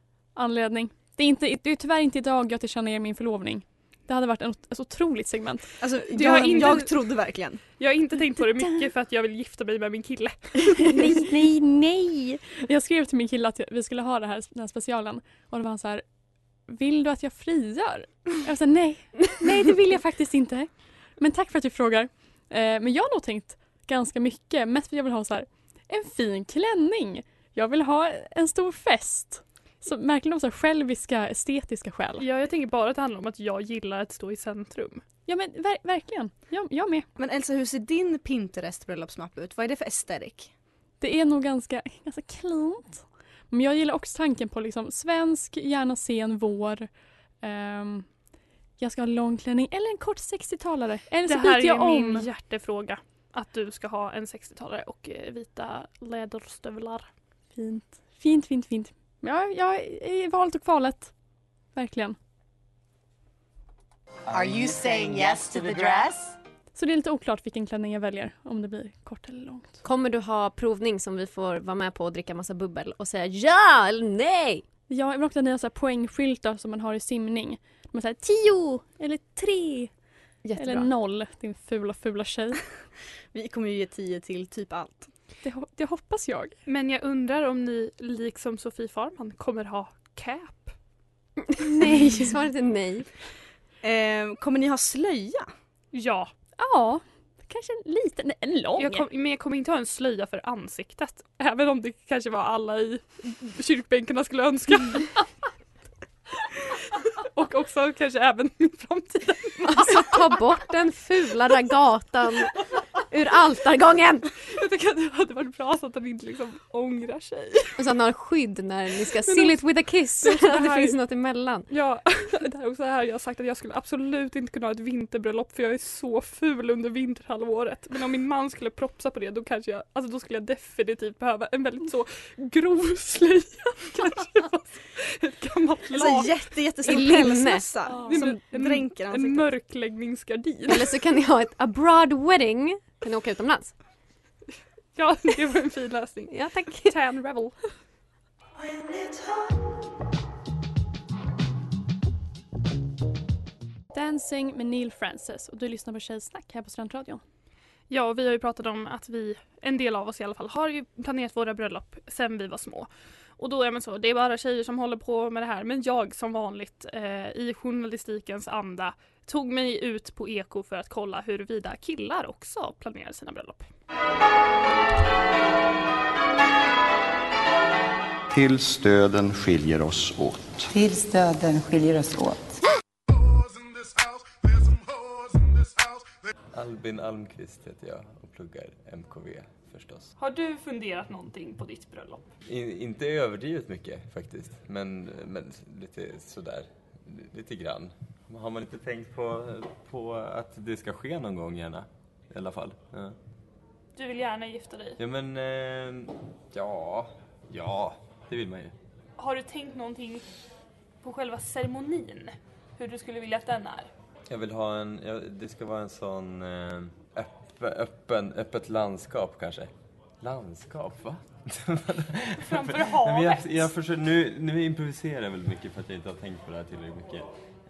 anledning. Det är, inte, det är tyvärr inte idag jag tillkännager min förlovning. Det hade varit en, ett otroligt segment. Alltså, jag, har inte- jag trodde verkligen. Jag har inte tänkt på det mycket för att jag vill gifta mig med min kille. nej, nej, nej! Jag skrev till min kille att jag- vi skulle ha det här, den här specialen och då var han så här Vill du att jag friar? Jag sa nej, nej det vill jag faktiskt inte. Men tack för att du frågar. Eh, men jag har nog tänkt ganska mycket, mest för att jag vill ha så här en fin klänning. Jag vill ha en stor fest. Så verkligen av så här själviska, estetiska skäl. Ja, jag tänker bara att det handlar om att jag gillar att stå i centrum. Ja men ver- verkligen, jag, jag med. Men Elsa, hur ser din Pinterest bröllopsmapp ut? Vad är det för aesthetic? Det är nog ganska, ganska cleant. Men jag gillar också tanken på liksom svensk, gärna sen vår. Ehm, jag ska ha lång klänning eller en kort 60-talare. Eller Det så här byter jag är om. min hjärtefråga. Att du ska ha en 60-talare och eh, vita läderstövlar. Fint, fint, fint, fint. Ja, jag är i valet och kvalet. Verkligen. Are you saying yes to the dress? Så det är lite oklart vilken klänning jag väljer. Om det blir kort eller långt. Kommer du ha provning som vi får vara med på och dricka massa bubbel och säga ja eller nej? Ja, jag vill också ha nya så här poängskyltar som man har i simning. Man säger tio eller tre Jättebra. eller noll. Din fula, fula tjej. Vi kommer ju ge 10 till typ allt. Det, ho- det hoppas jag. Men jag undrar om ni, liksom Sofie Farman, kommer ha cap? nej, svaret är nej. Eh, kommer ni ha slöja? Ja, Ja, kanske en liten, nej, en lång. jag kom, men jag kommer inte ha en slöja för ansiktet. Även om det kanske var alla i kyrkbänkarna skulle önska. Och också kanske även min framtida Alltså ta bort den fula ragatan ur altargången! Jag tycker att det hade varit bra så att den inte liksom ångrar sig. Och så att han har skydd när ni ska seal it with a kiss. Det det här- finns något emellan. Ja, det här är också här jag har sagt att jag skulle absolut inte kunna ha ett vinterbröllop för jag är så ful under vinterhalvåret. Men om min man skulle propsa på det då kanske jag, alltså då skulle jag definitivt behöva en väldigt så grov slöja. Kanske ett gammalt Alltså lakan. jätte, jättestor pälsmössa Ja. som En- dränker En ansiktet. mörkläggningsgardin. Eller så kan ni ha ett abroad wedding. Kan ni åka utomlands? Ja, det var en fin lösning. Ja tack. Tan Revel. Dancing med Neil Francis och du lyssnar på Tjejsnack här på Studentradion. Ja, och vi har ju pratat om att vi, en del av oss i alla fall, har ju planerat våra bröllop sen vi var små. Och då är man så, det är bara tjejer som håller på med det här. Men jag som vanligt eh, i journalistikens anda tog mig ut på Eko för att kolla huruvida killar också planerar sina bröllop. Tills döden skiljer oss åt. Tills döden skiljer oss åt. Albin Almqvist heter jag och pluggar MKV förstås. Har du funderat någonting på ditt bröllop? In, inte överdrivet mycket faktiskt, men, men lite sådär, lite grann. Har man inte tänkt på, på att det ska ske någon gång gärna? I alla fall. Ja, Du vill gärna gifta dig. ja men, eh, ja, ja, det vill man ju. Har du tänkt någonting på själva ceremonin? Hur du skulle vilja att den är? Jag vill ha en, ja, det ska vara en sån eh, öppen, öppen, öppet landskap kanske. Landskap, va? Framför Nej, men jag, havet? jag försöker, nu, nu improviserar jag väldigt mycket för att jag inte har tänkt på det här tillräckligt mycket.